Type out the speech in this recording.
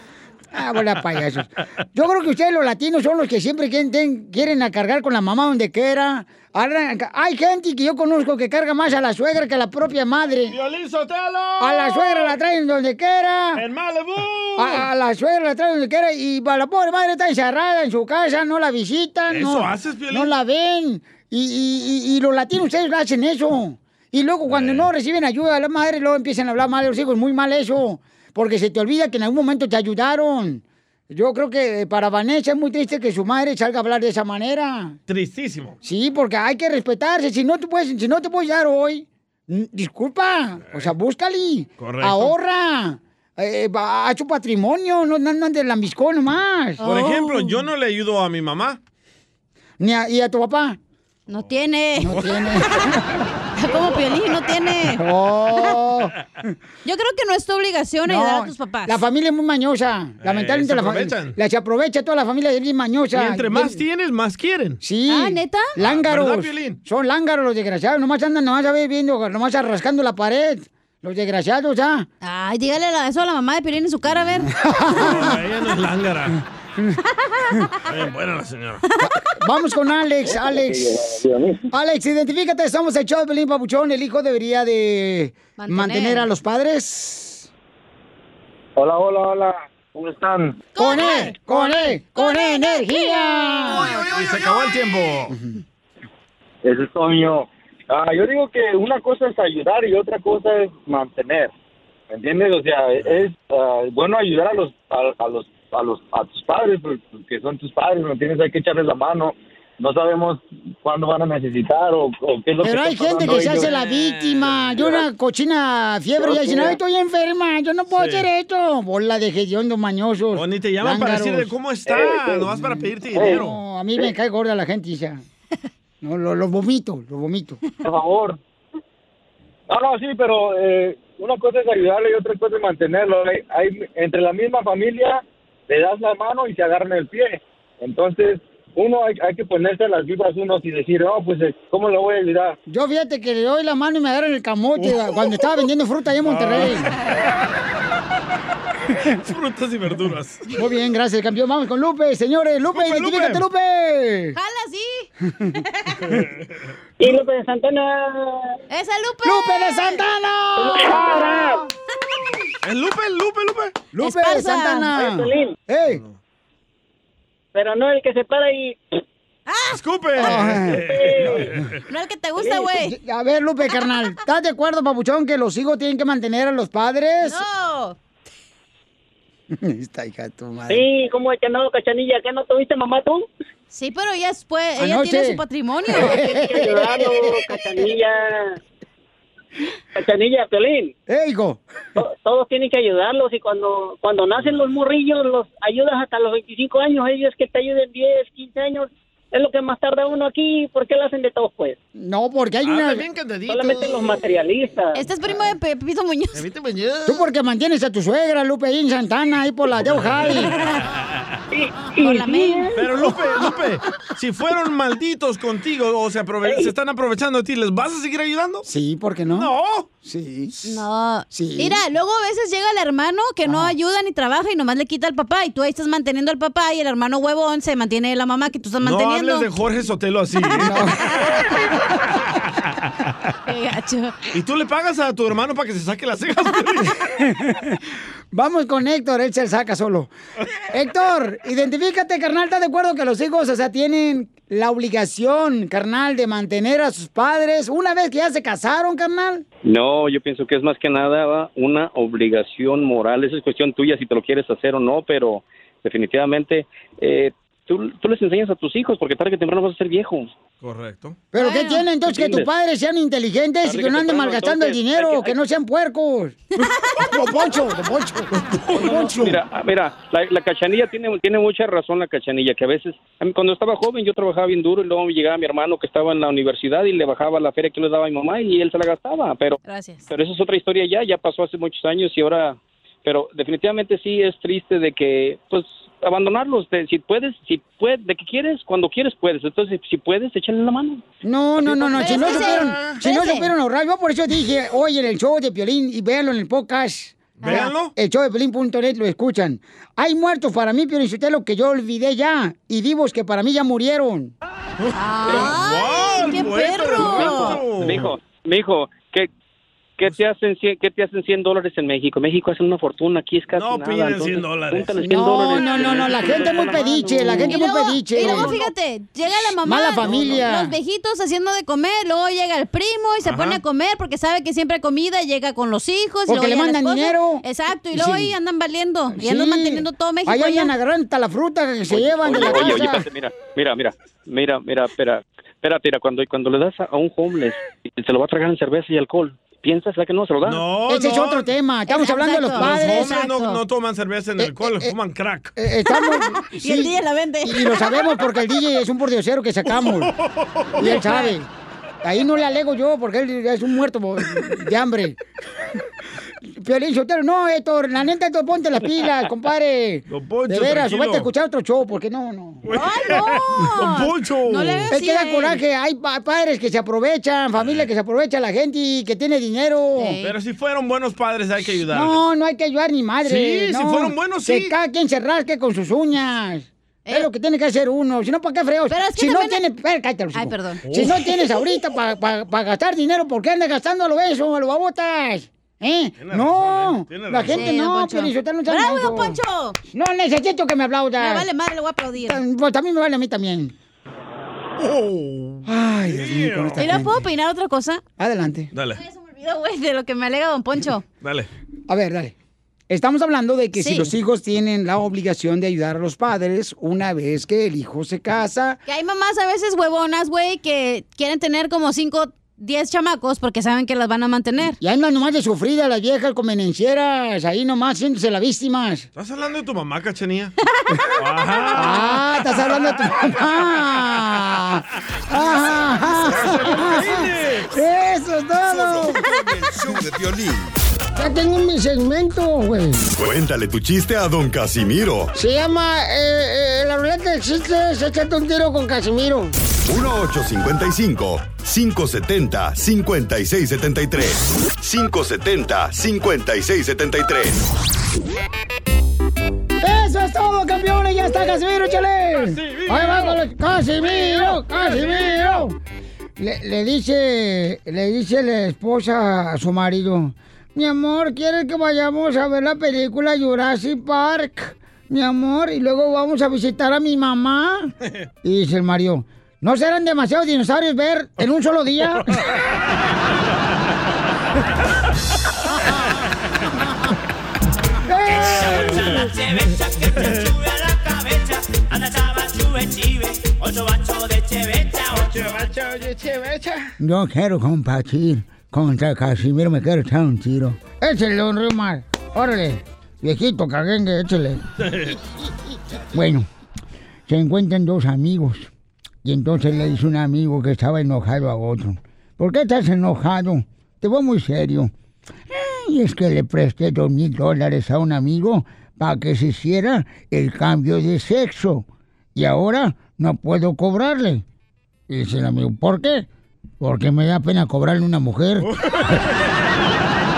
Ah, bola payasos. Yo creo que ustedes los latinos son los que siempre quieren, quieren a cargar con la mamá donde quiera. Hay gente que yo conozco que carga más a la suegra que a la propia madre. ¡Violín Sotelo! A la suegra la traen donde quiera. ¡En Malibu! A, a la suegra la traen donde quiera y la pobre madre está encerrada en su casa, no la visitan. ¿Eso no, haces, Piolín? No la ven. Y, y- y- y los latinos ustedes hacen eso. Y luego cuando no reciben ayuda de la madre, luego empiezan a hablar mal de los hijos. Muy mal eso. Porque se te olvida que en algún momento te ayudaron. Yo creo que para Vanessa es muy triste que su madre salga a hablar de esa manera. Tristísimo. Sí, porque hay que respetarse. Si no te puedes, si no te puedes dar hoy, disculpa. O sea, búscale. Correcto. Ahorra. Eh, a su patrimonio, no, no, no andes lambiscón nomás. Por ejemplo, yo no le ayudo a mi mamá. Ni a, ¿Y a tu papá? No tiene. No tiene. Como Piolín, no tiene. Oh. Yo creo que no es tu obligación ayudar a tus papás. La familia es muy mañosa. Lamentablemente se la aprovechan. familia. La se aprovecha toda la familia es bien mañosa. Y entre más Bien- tienes, más quieren. Sí. Ah, ¿neta? Lángaros. ¿Verdad, Piolín? Son lángaros los desgraciados. Nomás andan, nomás a ver viendo, nomás rascando la pared. Los desgraciados, ya. Ay, dígale la- eso a la mamá de Piolín en su cara, a ver. Ella no es lángara. Bien buena la señora. Vamos con Alex, Alex. Alex, identifícate, somos el show de Pelín Papuchón. El hijo debería de mantener, Mantener. a los padres. Hola, hola, hola. ¿Cómo están? ¡Con él! ¡Con él! ¡Con energía! Y se acabó el tiempo. Eso es todo mío. Ah, yo digo que una cosa es ayudar y otra cosa es mantener. ¿Me entiendes? O sea, es ah, bueno ayudar a los a, a los a los a tus padres porque son tus padres, ¿me entiendes? Hay que echarles la mano. No sabemos cuándo van a necesitar o, o qué es lo Pero que hay está gente que se hace la víctima. Yo una cochina fiebre y dicen, ay, estoy enferma, yo no puedo Sí. hacer esto. Bola de hediondos mañosos. O ni te llaman para decirle cómo está, nomás para pedirte No, dinero. a mí me cae gorda la gente, ya. No, lo, lo vomito, lo vomito. Por favor. No, no, sí, pero eh, una cosa es ayudarle y otra cosa es mantenerlo. Hay, hay- entre la misma familia le das la mano y se agarran el pie. Entonces, uno hay, hay que ponerse las vibras unos y decir, no, pues, eh, ¿cómo lo voy a ayudar? Yo fíjate que le doy la mano y me agarran el camote cuando estaba vendiendo fruta allá en Monterrey. Frutas y verduras. Muy bien, gracias, campeón. Vamos con Lupe, señores. Lupe, Lupe, identifícate, Lupe. ¡Jala, sí! Y Lupe de Santana. ¡Esa Lupe! ¡Lupe de Santana! ¿Es Lupe, Lupe, Lupe? Lupe de Santana. ¡Ey! Pero no el que se para y... ¡Escupe! No el que te gusta, güey. A ver, Lupe, carnal. ¿Estás de acuerdo, papuchón, que los hijos tienen que mantener a los padres? No. Esta hija de tu madre. Sí, ¿cómo es que no, cachanilla? ¿Que no tuviste mamá tú? Sí, pero ella después, ella Anoche. tiene su patrimonio. Tienes que ayudarlo, cachanilla. Cachanilla, Piolín. ¡Eh, hijo! To- Todos tienen que ayudarlos y cuando cuando nacen los morrillos los ayudas hasta los 25 años, ellos que te ayuden 10, 15 años, es lo que más tarda uno aquí, ¿por qué lo hacen de todos pues? No, porque hay una... Solamente los materialistas. Este es primo de Pepito Muñoz. Tú porque mantienes a tu suegra, Lupe, ahí en Santana, ahí por la Deo High. Por la. Pero Lupe, Lupe, si fueron malditos contigo o se, aprove- se están aprovechando de ti, ¿les vas a seguir ayudando? Sí, ¿por qué no? No. Sí. No. Sí. Mira, luego a veces llega el hermano que no ayuda ni trabaja y nomás le quita al papá y tú ahí estás manteniendo al papá y el hermano huevón se mantiene la mamá que tú estás No manteniendo. hables de Jorge Sotelo así. Qué gacho. ¿Y tú le pagas a tu hermano para que se saque las cejas? Vamos con Héctor, él se saca solo. Héctor, identifícate, carnal, ¿estás de acuerdo que los hijos, o sea, tienen la obligación, carnal, de mantener a sus padres una vez que ya se casaron, carnal? No, yo pienso que es más que nada una obligación moral. Esa es cuestión tuya si te lo quieres hacer o no, pero definitivamente eh, tú, tú les enseñas a tus hijos porque tarde que temprano vas a ser viejo. Correcto. ¿Pero qué tiene entonces que tus padres sean inteligentes y Tarde que que no anden malgastando el entonces, dinero, hay que- que no sean puercos? Don Poncho, Don Poncho. Don Poncho. Mira, mira, la, la cachanilla tiene, tiene mucha razón, la cachanilla, que a veces, a mí cuando estaba joven yo trabajaba bien duro y luego llegaba mi hermano que estaba en la universidad y le bajaba la feria que le daba a mi mamá y él se la gastaba, pero, Gracias. pero esa es otra historia ya, ya pasó hace muchos años y ahora, pero definitivamente sí es triste de que, pues, abandonarlos, de, si puedes, si puedes, de que quieres, cuando quieres puedes, entonces si puedes, échale la mano. No, no, no, no. Si no que supieron, si no supieron ahorrar, yo por eso dije, oye, en el show de Piolín y véanlo en el podcast. Véanlo. El show de Piolín.net lo escuchan. Hay muertos para mí, Piolín lo que yo olvidé ya. Y vivos que para mí ya murieron. ¡Ay, qué perro! Mijo, mijo, ¿qué, qué te hacen cien, qué te hacen 100 dólares en México? México hacen una fortuna, aquí es casi No nada. piden entonces, 100 dólares. júntale 100 No, dólares. no, no, no, la gente es muy pediche, la gente Y es muy pediche. y luego, fíjate, llega la mamá, Mala familia. los viejitos haciendo de comer, luego llega el primo y se Ajá. pone a comer porque sabe que siempre hay comida, y llega con los hijos. y Porque luego le mandan dinero. Exacto, y luego Sí. ahí andan valiendo, y Sí. andan manteniendo todo México Ahí andan agarrando hasta la fruta que se llevan de Oye, la oye, casa. oye, espérate, mira, mira, mira, mira, mira, espera, espérate, mira, cuando, cuando le das a, a un homeless, se lo va a tragar en cerveza y alcohol, piensa, ¿será que no se lo da? No, Ese es no. otro tema. Estamos hablando de los padres. Los hombres no, no toman cerveza en el alcohol, fuman crack. Eh, Estamos, Y el DJ la vende. Y lo sabemos porque el DJ es un pordiosero que sacamos. Y él sabe. Ahí no le alego yo porque él es un muerto de hambre. Piolín Sotelo, no, Héctor, la neta, Héctor, ponte las pilas, compadre. Poncho, de veras, tranquilo. vete a escuchar otro show, porque no, no. ¡Ay, no! Don Poncho. No le hagas Es que da coraje, hay pa- padres que se aprovechan, familia que se aprovecha, la gente y que tiene dinero. Pero si fueron buenos padres, hay que ayudar. No, no hay que ayudar ni madre. Sí, si no. fueron buenos, Que sí. cada quien se rasque con sus uñas. Es lo que tiene que hacer uno. Si no, ¿para qué freos? Pero es que si no también- tienes... Espera, cállate, los Ay, hijos. perdón. Si no tienes ahorita para gastar dinero, ¿por qué andas gastando a lo beso, a lo babotas? ¿Eh? Tiene no, razón, ¿eh? Tiene la razón. gente Sí, don no, ¡Bravo, don Poncho! No necesito que me aplaudas. Me vale madre, le voy a aplaudir. Pues también me vale a mí también. Ay, Dios mío, con esta ¿Y no gente. puedo opinar otra cosa? Adelante. Dale, Se me olvidó, güey, de lo que me alega don Poncho. dale. A ver, dale. Estamos hablando de que si los hijos tienen la obligación de ayudar a los padres una vez que el hijo se casa. Que hay mamás a veces huevonas, güey, que quieren tener como 5, 10 chamacos porque saben que las van a mantener. Y andan nomás de sufrida las viejas convenencieras, ahí nomás haciéndose las víctimas. ¿Estás hablando de tu mamá, cachanía? Ah, estás hablando de tu mamá. Ah, Eso es todo. El show de violín. Ya tengo mi segmento, güey. Cuéntale tu chiste a don Casimiro. Se llama eh, eh, La ruleta de chistes, échate un tiro con Casimiro. 1-855-570-5673. 570-5673. Eso es todo, campeones. Ya está Casimiro, échale. Ahí va con los- Casimiro, Casimiro. Le, le dice, le dice la esposa a su marido, mi amor, ¿quieres que vayamos a ver la película Jurassic Park? Mi amor, y luego vamos a visitar a mi mamá. Y dice el marido, ¿no serán demasiados dinosaurios ver en un solo día? Yo quiero compartir contra Casimiro, me quiero echar un tiro. Échale, don Rimar. Órale. Viejito caguengue, échale. Bueno, se encuentran dos amigos. Y entonces le dice un amigo que estaba enojado a otro. ¿Por qué estás enojado? Te voy muy serio. Y es que le presté dos mil dólares a un amigo para que se hiciera el cambio de sexo. Y ahora no puedo cobrarle. Y dice el amigo, ¿por qué? Porque me da pena cobrarle una mujer.